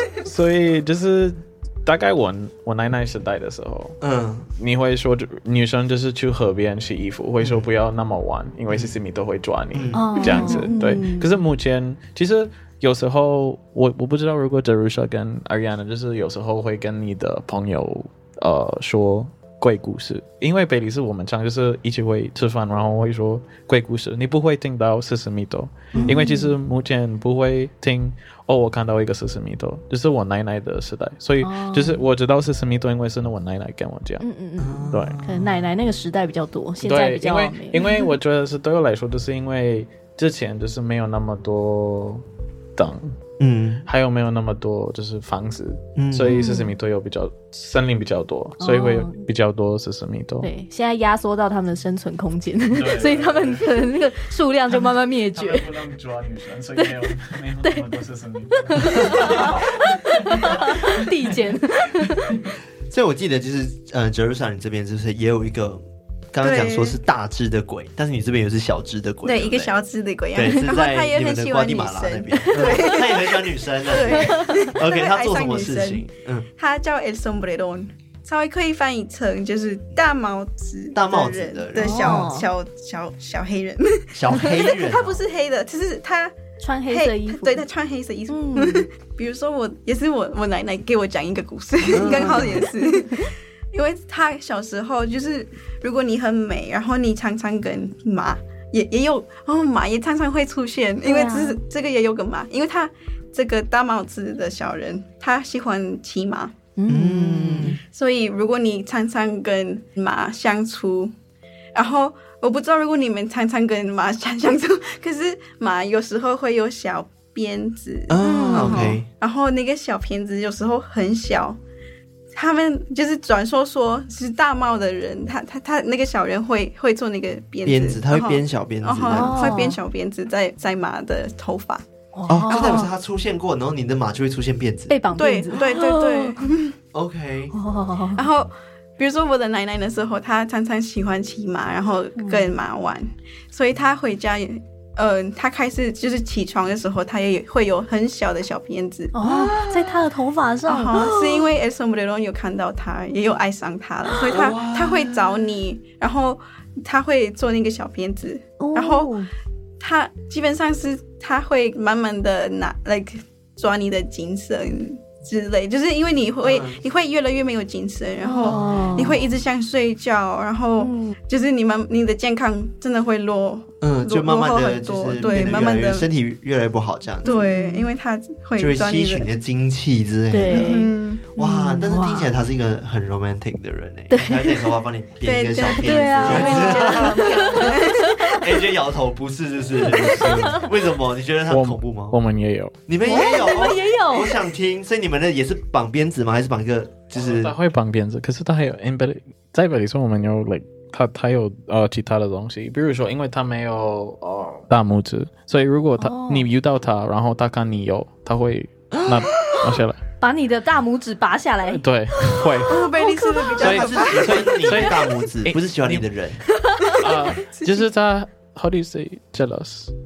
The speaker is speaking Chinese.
所以就是大概我我奶奶时代的时候，嗯，你会说就女生就是去河边洗衣服，会说不要那么晚，因为 C C 米都会抓你、嗯这样子。对，嗯可是目前其实。有时候我我不知道，如果 Jerusha 跟 Ariana 就是有时候会跟你的朋友呃说鬼故事，因为北里是我们常就是一起会吃饭，然后会说鬼故事，你不会听到四十米多，嗯因为其实目前不会听哦，我看到一个四十米多，就是我奶奶的时代，所以哦就是我知道四十米多，因为是我奶奶跟我讲。嗯嗯嗯，对可能奶奶那个时代比较多，现在对比，较因为没有因为我觉得是对我来说，就是因为之前就是没有那么多灯，嗯还有没有那么多就是房子，嗯所以四十米多有比较森林比较多，所以会有比较多四十米多。哦对，现在压缩到他们的生存空间， 所以他们可能那个数量就慢慢灭绝。不能抓女生，所以没有没有那么多四十米。 递减。所以我记得就是，呃，Jerusalem 这边就是也有一个，刚刚讲说是大只的鬼，但是你这边有是小只的鬼，对，不一个小只的鬼样啊对，，是然后在 他也你很们的喜瓜欢地女马拉那生，边，嗯 他也很喜欢女生的。对， OK，会他做爱什上么女事生情？嗯，他叫 El Sombrerón，稍微刻意翻译成就是大帽子大帽子人的人的小、哦小小小黑人，小黑人哦， 他不是黑的，就是他穿黑黑色衣服，对他穿黑色衣服。嗯，比如说我也是我我奶奶给我讲一个故事，嗯刚好也是， 因为她小时候就是如果你很美，然后你常常跟马也也有，然后马也常常会出现，因为对这啊是、这个也有个马，因为他这个大帽子的小人他喜欢骑马，嗯，所以如果你常常跟马相处，然后我不知道如果你们常常跟马相相处， 可是马有时候会有小鞭子，啊，OK，然后那个小瓶子有时候很小，他们就是传说说是大帽的人，他他他那个小人会会做那个鞭子，哦鞭子，他然会后编，小鞭子然这样。后会编小鞭子在在马的头发，哦，就代表是他出现过，然后你的马就会出现辫子。被绑对辫子，对对对， OK，哦，然后。比如说我的奶奶的时候，她常常喜欢骑马，然后跟马玩，所以她回家也，嗯、呃，她开始就是起床的时候，她也会有很小的小鞭子，哦，在他的头发上，哦，是因为 S M 的人有看到他，也有爱上他了，所以他他会找你，然后他会做那个小鞭子，哦然后他基本上是他会慢慢的拿 like 抓你的精神之类，就是因为你会、嗯你会越来越没有精神，然后哦你会一直想睡觉，然后嗯就是你们你的健康真的会落，嗯，就落慢慢落后的很就多是对变得慢越来慢越地身体越来越不好这样子，对，因为他会就会抓你吸取的你，的精气之类的。对嗯。哇，嗯但是听起来哇他是一个很 romantic 的人哎，他在头发帮你编一个小辫子，对啊这因样为你子觉得很漂 亮 AJ 摇头，不是，就是不是为什么？你觉得他我恐怖吗我？们也有，你们也有，哦也有我想听，所以你们的也是绑鞭子吗？还是绑一个就是哦他会绑辫子，可是他还有 in 本在本里说我们有 like 他他有呃其他的东西，比如说因为他没有呃大拇指，所以如果他、哦你遇到他，然后他看你有，他会拿拿下来，把你的大拇指拔下来，对，会。哦，贝利斯的比较所以他好是喜欢你所以的大拇指，哎不是喜欢你的人，啊，就是他 how do you say jealous？